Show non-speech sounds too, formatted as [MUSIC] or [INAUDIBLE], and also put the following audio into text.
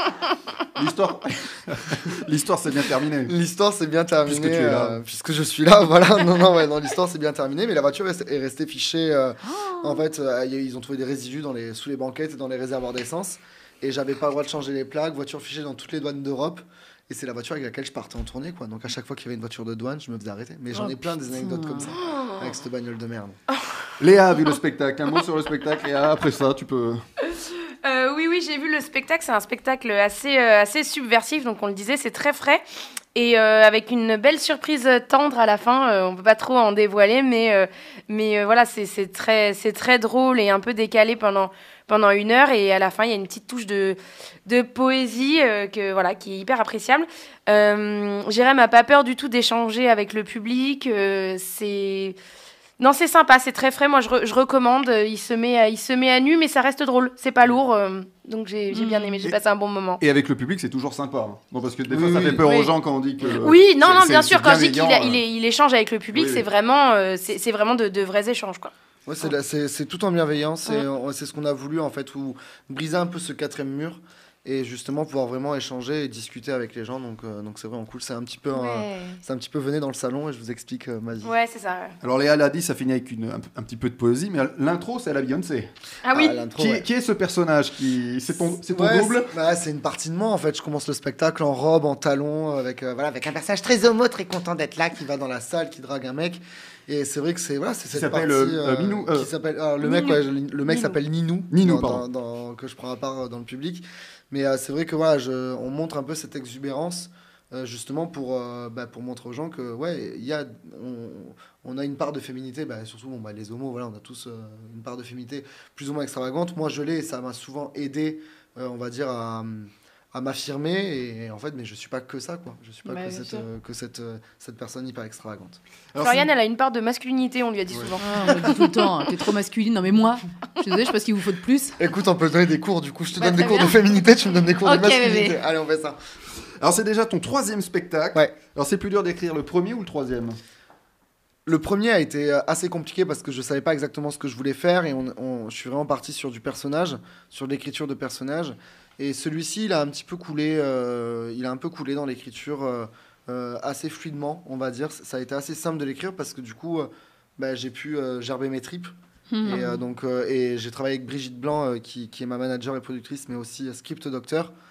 L'histoire, [LAUGHS] l'histoire s'est bien terminée. L'histoire s'est bien terminée. Puisque tu es là. euh, puisque je suis là, [LAUGHS] voilà. Non, non, ouais, non, l'histoire s'est bien terminée, mais la voiture est, est restée Oh. fichée. euh, En fait, euh, y a- ils ont trouvé des résidus dans les, sous les banquettes et dans les réservoirs d'essence. Et j'avais pas le droit de changer les plaques, voiture fichée dans toutes les douanes d'Europe. Et c'est la voiture avec laquelle je partais en tournée, quoi. Donc à chaque fois qu'il y avait une voiture de douane, je me faisais arrêter. Mais j'en Oh, ai plein des putain. anecdotes comme ça, avec cette bagnole de merde. Léa a vu le spectacle. Un mot sur le spectacle. Et après ça, tu peux. Euh, oui, oui, j'ai vu le spectacle. C'est un spectacle assez, euh, assez subversif. Donc, on le disait, c'est très frais. Et euh, avec une belle surprise tendre à la fin. Euh, on peut pas trop en dévoiler, mais, euh, mais euh, voilà, c'est- c'est très, c'est très drôle et un peu décalé pendant, pendant une heure. Et à la fin, il y a une petite touche de, de poésie euh, que, voilà, qui est hyper appréciable. Euh, Jérém a pas peur du tout d'échanger avec le public. euh, c'est. Non, c'est sympa, c'est très frais. Moi, je, re- je recommande. Euh, Il se, met à, il se met à nu, mais ça reste drôle. C'est pas lourd. euh, donc, j'ai j'ai bien aimé. J'ai Et- passé un bon moment. Et avec le public, c'est toujours sympa. hein. Non, parce que des Oui, fois, ça oui. fait peur aux Oui. gens quand on dit que. Oui, non, c'est- non, c'est- bien c'est sûr. Quand je dis qu'il bienveillant, a- il, euh. est- il échange avec le public, Oui, c'est oui. vraiment, euh, c'est c'est vraiment de, de vrais échanges, quoi. Ouais, Ah. c'est la- c'est c'est tout en bienveillance et on- c'est ce qu'on a voulu en fait, ou briser un peu ce quatrième mur et justement pouvoir vraiment échanger et discuter avec les gens. Donc euh, donc c'est vraiment cool. C'est un petit peu un- c'est un petit peu venez dans le salon et je vous explique euh, ma vie. Ouais, c'est ça. ouais. hein. Alors Léa l'a dit, ça finit avec une, un, un petit peu de poésie, mais l'intro, c'est à la Beyoncé. Ah oui. l'intro, Qui, ouais. qui est ce personnage qui C'est ton, c'est ton Ouais, double c'est- bah, C'est une partie de moi en fait. Je commence le spectacle en robe, en talons, avec, euh, voilà, avec un personnage très homo, très content d'être là, qui va dans la salle, qui drague un mec. Et c'est vrai que c'est voilà, c'est cette s'appelle, partie, euh, euh, Minou, euh, qui s'appelle alors, le mec, Ninou. ouais, je- le mec Ninou. s'appelle Ninou, Ninou, dans- pardon. dans- dans- que je prends à part euh, dans le public. Mais euh, c'est vrai que voilà, je- on montre un peu cette exubérance. euh, justement pour, euh, bah, pour montrer aux gens que ouais il y a on, on a une part de féminité bah, surtout bon, bah, les homos voilà on a tous euh, une part de féminité plus ou moins extravagante moi je l'ai et ça m'a souvent aidé euh, on va dire à, à m'affirmer et, en fait mais je suis pas que ça quoi je suis pas Bah, que, bien cette, sûr. euh, que cette euh, cette personne hyper extravagante Alors, Floriane, elle a une part de masculinité, on lui a dit Ouais. souvent. Ah, on me dit tout le temps, hein, t'es trop masculine. Non, mais moi, je suis désolée, je sais pas ce qu'il vous faut de plus. écoute on peut donner des cours du coup je te Bah, donne des très cours bien. de féminité tu me donnes des cours de Ok, bébé. masculinité allez on fait ça Alors c'est déjà ton troisième spectacle. Ouais. Alors c'est plus dur d'écrire le premier ou le troisième Le premier a été euh, assez compliqué parce que je savais pas exactement ce que je voulais faire et on, on- je suis vraiment parti sur du personnage, sur l'écriture de personnage. Et celui-ci, il a un petit peu coulé, euh, il a un peu coulé dans l'écriture euh, euh, assez fluidement, on va dire. Ça a été assez simple de l'écrire parce que du coup, euh, bah, j'ai pu euh, gerber mes tripes. Et, euh, donc, euh, et j'ai travaillé avec Brigitte Blanc, euh, qui, qui est ma manager et productrice, mais aussi euh, script docteur.